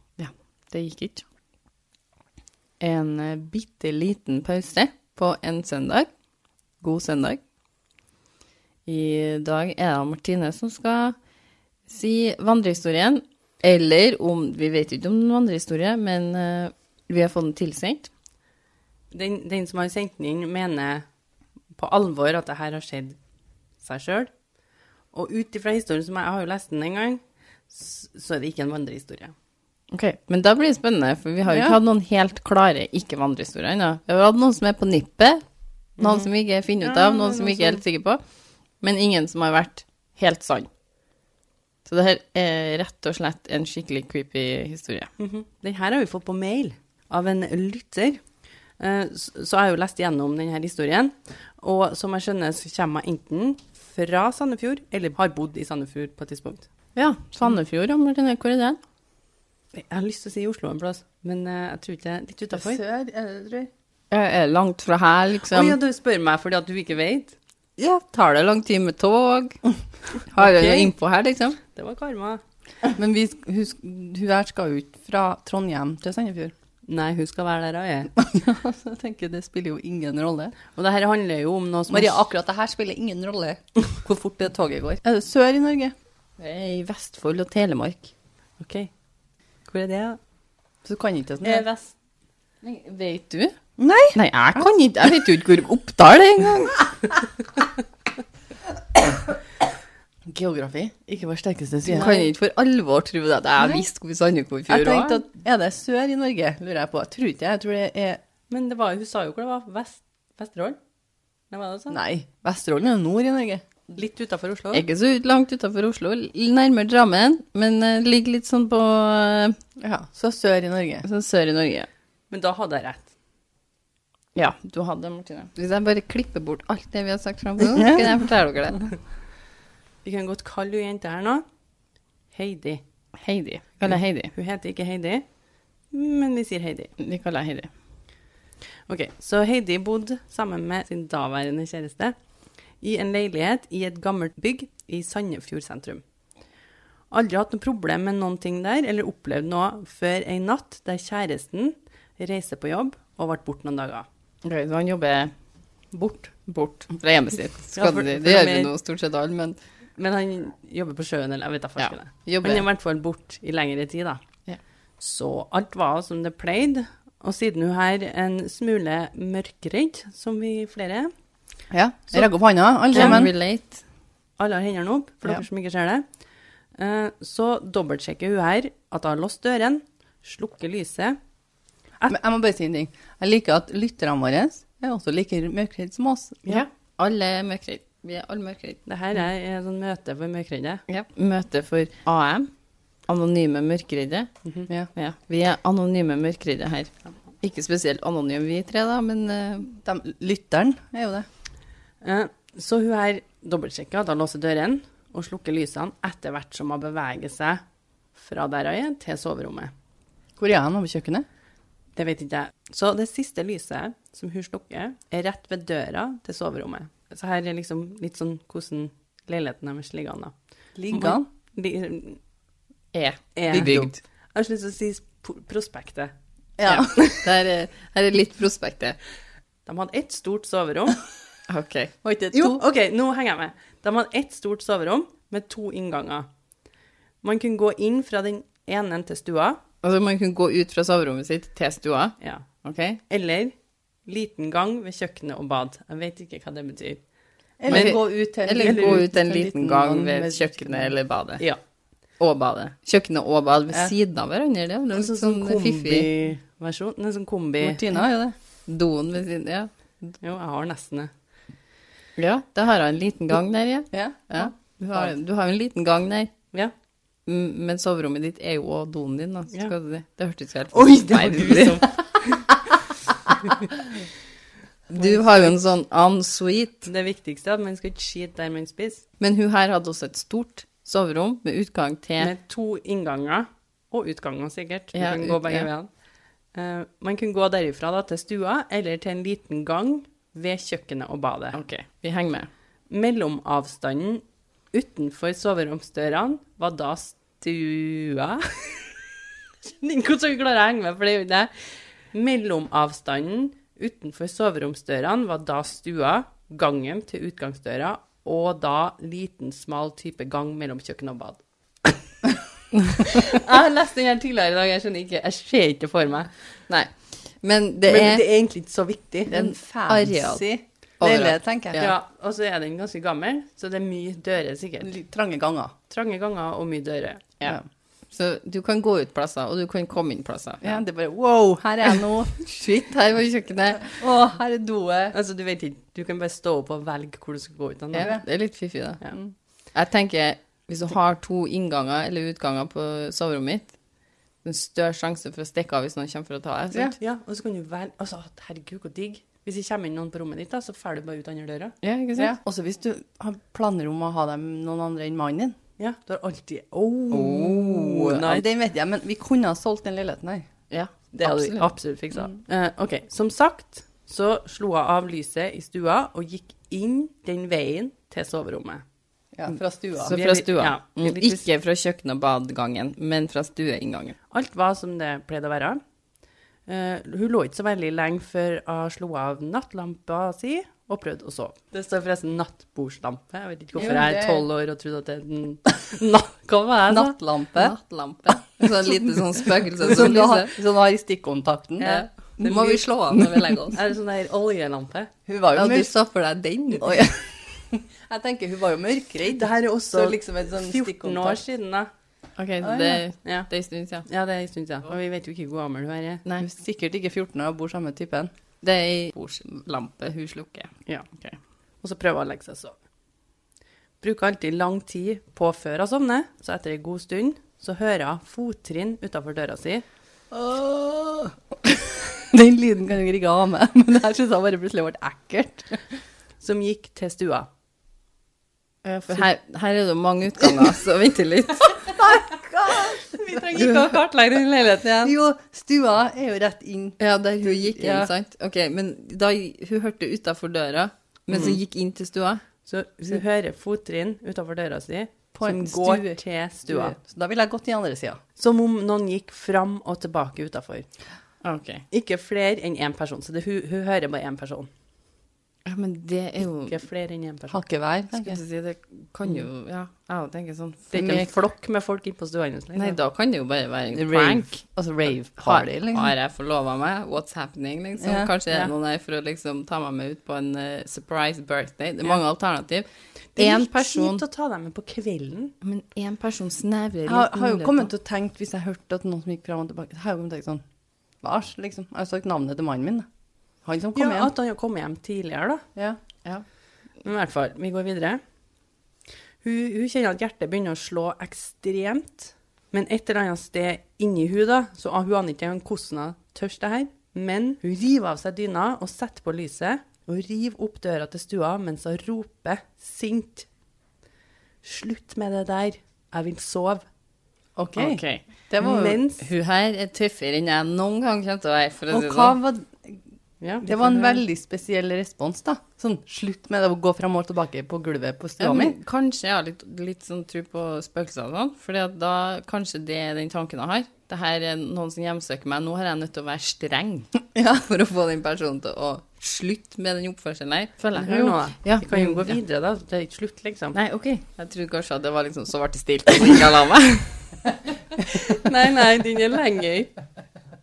Ja, det gikk ikke. En bitte liten pause på en søndag. God søndag. I dag er det Martine som skal si vandrehistorien. Eller om Vi vet jo ikke om noen vandrehistorie, men eh, vi har fått den tilsendt. Den, den som har sendt den inn, mener på alvor at det her har skjedd seg sjøl. Og ut ifra historien som jeg, jeg har jo lest den en gang, s- så er det ikke en vandrehistorie. Ok, Men da blir det spennende, for vi har jo Ja. ikke hatt noen helt klare ikke-vandrehistorier ennå. Vi har hatt noen som er på nippet, noen som vi ikke finner ut Ja, av, noen som vi ikke er helt sikre på, men ingen som har vært helt sann. Så det her er rett og slett en skikkelig creepy historie. Mhm. Den her har vi fått på mail av en lytter. Eh, s- Så jeg har jo lest gjennom denne historien, og som jeg skjønner, så kommer jeg enten fra Sandefjord, eller har bodd i Sandefjord på et tidspunkt. Ja, Sandefjord, ja, Martine, hvor er den? Jeg har lyst til å si Oslo en plass, men eh, jeg tror ikke Litt utafor. Sør, er det, tror jeg. Eh, Er det langt fra her, Å liksom? ja, du spør meg fordi at du ikke vet? Ja, tar det lang tid med tog? Har jeg noe Ok. innpå her, liksom? Det var karma. Men vi, sk- hun, sk- hun her skal jo ikke fra Trondheim til Sandefjord. Nei, hun skal være der hun er. Så jeg tenker det spiller jo ingen rolle. Og det her handler jo om noe som Maria, akkurat det her spiller ingen rolle hvor fort det toget går. Er det sør i Norge? Det er i Vestfold og Telemark. Ok. Hvor er det? da? Så du kan ikke det sånn. Eh, ja. vest. Nei, vet du? Nei! Nei, jeg kan ikke, jeg vet jo ikke hvor Oppdal er engang. Geografi. Ikke vår sterkeste Du side. kan ikke for alvor tro det at jeg Nei. visste hvor Sandefjordfjord Jeg var. tenkte at Er det sør i Norge, lurer jeg på. Jeg tror ikke jeg. Jeg tror det er Men det var, hun sa jo hvor det var. Vest, Vesterålen? Nei, var det sånn? Nei, Vesterålen er jo nord i Norge. Litt utafor Oslo? Ikke så ut, langt utenfor Oslo, l- nærmere Drammen, men eh, ligger litt sånn på eh, Ja, Så sør i Norge. sånn sør i Norge. Men da hadde jeg rett. Ja, du hadde det, Martine. Hvis jeg bare klipper bort alt det vi har sagt fram til nå, skal jeg fortelle dere det. Vi kan godt kalle hun jenta her nå Heidi. Heidi. Vi kaller jeg Heidi. Hun heter ikke Heidi, men vi sier Heidi. Vi kaller jeg Heidi. Ok, Så Heidi bodde sammen med sin daværende kjæreste i en leilighet i et gammelt bygg i Sandefjord sentrum. Aldri hatt noe problem med noen ting der, eller opplevd noe før en natt der kjæresten reiste på jobb og ble borte noen dager. Ok, så han jobber Bort. bort fra hjemmet sitt. Ja, Skal for- det, det for de gjør vi er- nå stort sett alle, men Men han jobber på sjøen, eller jeg vet da ja, forskjellen. Han er i jobber. hvert fall borte i lengre tid, da. Ja. Så alt var som det pleide. Og siden hun her en smule mørkredd, som vi flere er, Ja, Så- Rekk opp hånda, alle Can sammen. relate. alle har hendene opp, for Ja. dere som ikke ser det, Eh, så dobbeltsjekker hun her at hun har låst døren, slukker lyset. Men jeg må bare si en ting. Jeg liker at lytterne våre er også like mørkredde som oss. Ja. Alle er mørkredd. Vi er alle mørkredd. Det her er Mm. et sånt møte for mørkredde. Ja. Møte for AM. Anonyme mørkredde. Ja. Ja, vi er anonyme mørkredde her. Ikke spesielt anonyme vi tre, da, men eh, De, lytteren er jo det. Eh, Så hun her dobbeltsjekker at hun låser døren og slukker lysene etter hvert som hun beveger seg fra der hun er, til soverommet. Hvor er han over kjøkkenet? Det vet ikke jeg. Så det siste lyset som hun slukker, er rett ved døra til soverommet. Så her er liksom litt sånn hvordan leiligheten deres ligger an, da. Ligger han? De, er er, jeg bebygd. har så lyst til å si sp- prospektet. Ja. Der er, her er litt prospektet. De hadde ett stort soverom. OK. Var ikke det to? Jo, OK, nå henger jeg med. De hadde ett stort soverom med to innganger. Man kunne gå inn fra den ene til stua, Altså, man kunne gå ut fra soverommet sitt til stua. ja. OK? eller liten gang ved kjøkkenet og bad. Jeg vet ikke hva det betyr. Eller Men- gå ut en, Eller gå ut en en liten gang ved med kjøkkenet eller badet. Ja. Og badet. Kjøkkenet og badet ved Ja. siden av hverandre. Det er jo En litt sånn, sånn fiffig. kombiversjon. En sånn kombi... Martina er jo det. Doen ved siden Ja. Jo, jeg har nesten det. ja det har jeg en liten gang der, ja. Ja. ja. Du har du har jo en liten gang der. Ja. Mm, Men soverommet ditt er jo også doen din, da. så Ja. Skal du, det hørtes helt liksom. Oi, det var forferdelig du som ut. Du har jo en sånn ensuite, Det viktigste er at man skal ikke skite der man spiser. men hun her hadde også et stort soverom med utgang til Med to innganger, og utganger sikkert. Man Ja, kan ut- gå begge ja. veiene. Eh, man kunne gå derifra da, til stua, eller til en liten gang ved kjøkkenet og badet. Ok, vi henger med. Mellomavstanden Utenfor soveromsdørene var da stua Skjønner ikke hvordan vi klarer å henge med, for det er jo ikke det. Mellomavstanden utenfor soveromsdørene var da stua, gangen til utgangsdøra, og da liten, smal type gang mellom kjøkken og bad. jeg har lest den her tidligere i dag, jeg skjønner ikke, jeg ser ikke det for meg. Nei. Men det Men er det er egentlig ikke så viktig. Det er en Areal. fancy leilighet, tenker Ja. jeg. og så er den ganske gammel, så det er mye dører sikkert. Litt Trange ganger. Trange ganger og mye dører. Ja. Så du kan gå ut plasser, og du kan komme inn plasser. ja, det er bare wow, her er jeg nå. Shit, her var kjøkkenet. Å, her er doet. Altså, du vet ikke, du kan bare stå opp og velge hvor du skal gå ut. av nå. Ja, det er litt fiffig, da. Ja. Jeg tenker, hvis du har to innganger eller utganger på soverommet mitt, det er en større sjanse for å stikke av hvis noen kommer for å ta deg. sant? Ja, og så kan du velge, altså, herregud, hvor digg. Hvis det kommer inn noen på rommet ditt, da, så fær du bare ut andre døra. Ja, ikke Ja. sant? Også hvis du har planer om å ha dem noen andre enn mannen din. Ja, du har alltid, åh, Oh, ja, nei. den vet jeg, men vi kunne ha solgt den leiligheten her. Ja, Det hadde vi absolutt. absolutt fiksa. Eh, ok, som sagt så slo jeg av lyset i stua og gikk inn den veien til soverommet. Ja, fra stua. Så vi er fra litt- stua. ja, vi er Mm, litt- Ikke fra kjøkken- og badgangen, men fra stueinngangen. Alt var som det pleide å være. Eh, hun lå ikke så veldig lenge før hun slo av nattlampa si og prøvde å sove. Det står forresten nattbordslampe. Jeg vet ikke hvorfor Jo, jeg det- er tolv år og trodde at det er den natt... Hva var det? altså? jeg sa? Nattlampe. Nattlampe. Sånn lite sånn spøkelse Som som du har, lyser. som du har i stikkontakten. Ja. Nå må vi slå av når vi legger oss. Er det sånn der oljelampe? Hun var jo Ja, du mørk. så for deg den. Oi. Jeg tenker hun var jo mørkredd. Det her er Så også liksom et sånn 14 år stikkontakt. siden, da. Ok, så Ah, det, Ja. det er en stund siden. ja, det er en stund siden. Og vi vet jo ikke hvor gammel hun er. Nei, Hun er Sikkert ikke 14 år og bor sammen med typen. det er ei bordslampe hun slukker. Ja, ok. Og så prøver hun å legge seg og sove. Bruker alltid lang tid på før hun sovner, så etter en god stund så hører hun fottrinn utafor døra si. Den lyden kan jeg ikke rigge av meg, men det her synes jeg bare plutselig ble ekkelt. som gikk til stua. For her, her er det jo mange utganger, så vent litt. Vi trenger ikke å kartlegge den leiligheten igjen. Jo, stua er jo rett inn. Ja, der hun gikk inn, Ja. sant? Ok, men da hun hørte utafor døra, men så gikk inn til stua. Så hun hører fottrinn utafor døra si På som en går stue. til stua. Så da ville jeg gått til andre sida. Som om noen gikk fram og tilbake utafor. Ok. Ikke flere enn én person. Så det, hun, hun hører bare én person. Ja, men det er jo Ikke flere enn én person. Hakkevær, Skulle tenker jeg. til å si, det kan jo Mm. Ja, jeg tenker sånn Det er for ikke meg- en flokk med folk inne på stua hennes. Nei, Liksom. da kan det jo bare være en prank. Rave. Altså rave Har, party, liksom. har jeg forlova meg? What's happening? Liksom. Ja, Kanskje det ja. er noen her for å liksom ta meg med ut på en eh, surprise birthday. Det er Ja. mange alternativ. Det er Én litt person, kjipt å ta dem med på kvelden. men én person snevrer Jeg har, har jo kommet til å tenke, hvis jeg hørte at noen som gikk fram og tilbake, har jeg jo kommet til å tenke sånn Vars, liksom. Jeg har sagt navnet til mannen min, da. Han som kom ja, hjem. At han kom hjem tidligere, da. Ja. ja. Men i hvert fall, vi går videre. Hun, hun kjenner at hjertet begynner å slå ekstremt, men et eller annet sted inni hun da, så hun aner ikke engang hvordan hun tørst det her, men hun river av seg dyna og setter på lyset, og river opp døra til stua mens hun roper sint. Slutt med det der, jeg vil sove. OK. Ok. Det var jo Mens, Hun her er tøffere enn jeg noen gang kommer til å være, for å Og si det hva sånn. var ja, vi Det var en kan høre. veldig spesiell respons, da. Sånn slutt med det å gå fram og tilbake på gulvet på Ja, stua mi. men kanskje jeg har litt, litt sånn tro på spøkelser og sånn, for da kanskje det er den tanken jeg har. Det her er noen som hjemsøker meg. Nå har jeg nødt til å være streng for å få den personen til å slutte med den oppførselen her, føler jeg. Hør nå da, Ja, vi kan jo gå ja. videre da, det er ikke slutt liksom. Nei, OK. Jeg trodde kanskje at det var liksom så ble det stilt at hun ikke la meg. Nei, nei, den er lenger.